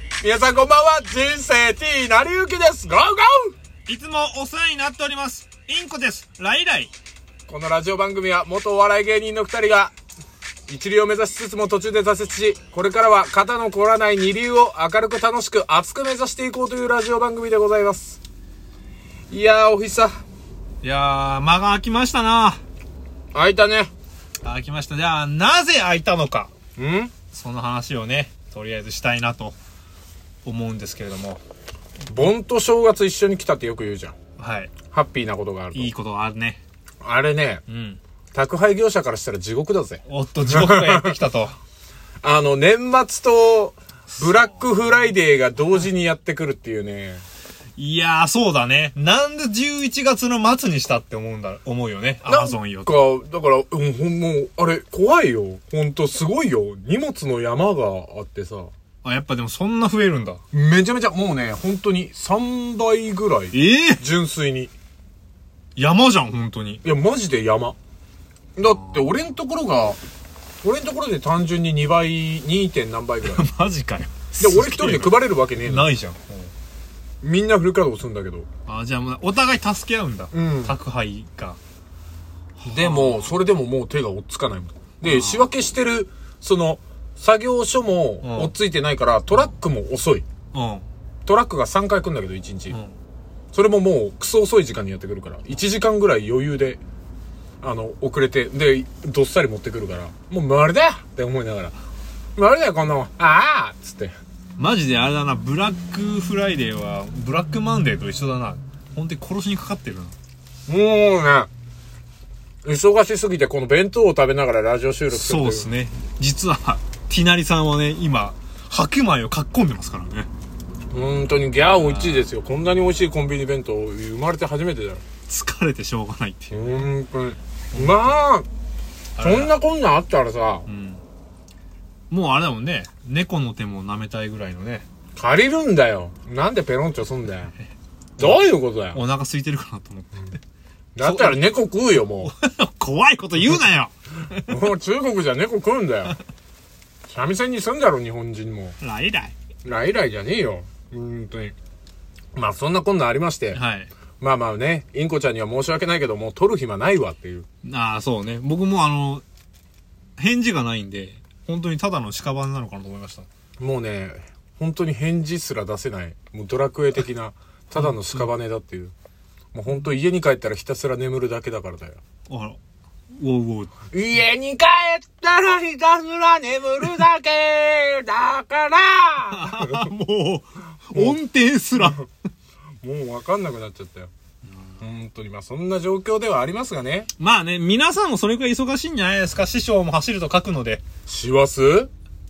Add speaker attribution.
Speaker 1: 皆さんこんばんは人生 T なりゆきですゴーゴー
Speaker 2: いつもお世話になっております。インコです。ライライ。
Speaker 1: このラジオ番組は元お笑い芸人の2人が一流を目指しつつも途中で挫折しこれからは肩の凝らない二流を明るく楽しく熱く目指していこうというラジオ番組でございますいやーおひさ
Speaker 2: いやー、間が空きましたな。
Speaker 1: 開いたね
Speaker 2: 空きました。じゃあ、なぜ空いたのか。
Speaker 1: うん
Speaker 2: その話をね、とりあえずしたいなと思うんですけれども。
Speaker 1: 盆と正月一緒に来たってよく言うじゃん
Speaker 2: はい。
Speaker 1: ハッピーなことがあると
Speaker 2: いいことがあるね。
Speaker 1: あれね
Speaker 2: うん。
Speaker 1: 宅配業者からしたら地獄だぜ
Speaker 2: おっと、地獄がやってきた と。
Speaker 1: あの年末とブラックフライデーが同時にやってくるっていうね
Speaker 2: いやー、そうだね。なんで11月の末にしたって思うんだ、思うよね。アマゾンよ
Speaker 1: なん。か、だから、うん、ほんもう、あれ、怖いよ。ほんと、すごいよ。荷物の山があってさ。
Speaker 2: あ、やっぱでもそんな増えるんだ。
Speaker 1: めちゃめちゃ、もうね、本当に3台ぐらい。
Speaker 2: ええ
Speaker 1: 純粋に。い
Speaker 2: 山じゃん、本当に。
Speaker 1: や、マジで山。だって、俺んところが、俺んところで単純に2倍、2. 点何 倍ぐらい。で、
Speaker 2: マジかよ。
Speaker 1: 俺一人で配れるわけねえの。
Speaker 2: ないじゃん。
Speaker 1: みんなフル稼働するんだけど。
Speaker 2: あ、じゃあもう、お互い助け合うんだ。
Speaker 1: うん
Speaker 2: 宅配が。
Speaker 1: でも、それでももう手が追っつかないもん。で、仕分けしてる、その、作業所も追っついてないから、トラックも遅い。
Speaker 2: うん。
Speaker 1: トラックが3回来るんだけど、1日。
Speaker 2: うん。
Speaker 1: それももうクソ遅い時間にやってくるから1時間ぐらい余裕であの遅れてでどっさり持ってくるからもう丸だよって思いながら丸だよこんなもんああっつって
Speaker 2: マジであれだな、ブラックフライデーは、ブラックマンデーと一緒だな。本当に殺しにかかってるな。
Speaker 1: もうね忙しすぎてこの弁当を食べながらラジオ収録する
Speaker 2: そう
Speaker 1: とい
Speaker 2: ですね。実は、ティナリさんはね、今、白米をかっこんでますからね。
Speaker 1: 本当にギャー美味しいですよこんなに美味しいコンビニ弁当生まれて初めてだよ
Speaker 2: 疲れてしょうがないっていう。
Speaker 1: 本当にまあそんなこんなんあったらさ
Speaker 2: うん。もうあれだもんね、猫の手も舐めたいぐらいのね、
Speaker 1: 借りるんだよなんでペロンチョすんだよどういうことだよ
Speaker 2: お腹空いてるかなと思って。
Speaker 1: だったら猫食うよもう
Speaker 2: 怖いこと言うなよ
Speaker 1: もう中国じゃ猫食うん だよ。三味線に住んだろ、日本人も。
Speaker 2: ライライ。
Speaker 1: ライライじゃねえよ。本当に。まあそんなこんなんありまして。
Speaker 2: はい。
Speaker 1: まあまあね、インコちゃんには申し訳ないけど、もう取る暇ないわっていう。
Speaker 2: ああ、そうね。僕もあの、返事がないんで、本当にただの屍なのかなと思いました。
Speaker 1: もうね、本当に返事すら出せない。もうドラクエ的な、ただの屍だっていう。もう本当家に帰ったらひたすら眠るだけだからだよ。
Speaker 2: あら、ウォウウォウ。
Speaker 1: 家に帰ったらひたすら眠るだけだから
Speaker 2: ああ、 もう、音程すら。
Speaker 1: もう分かんなくなっちゃったよ。本当に、まあそんな状況ではありますがね。
Speaker 2: まあね、皆さんもそれくらい忙しいんじゃないですか。師匠も走ると書くので、
Speaker 1: 師走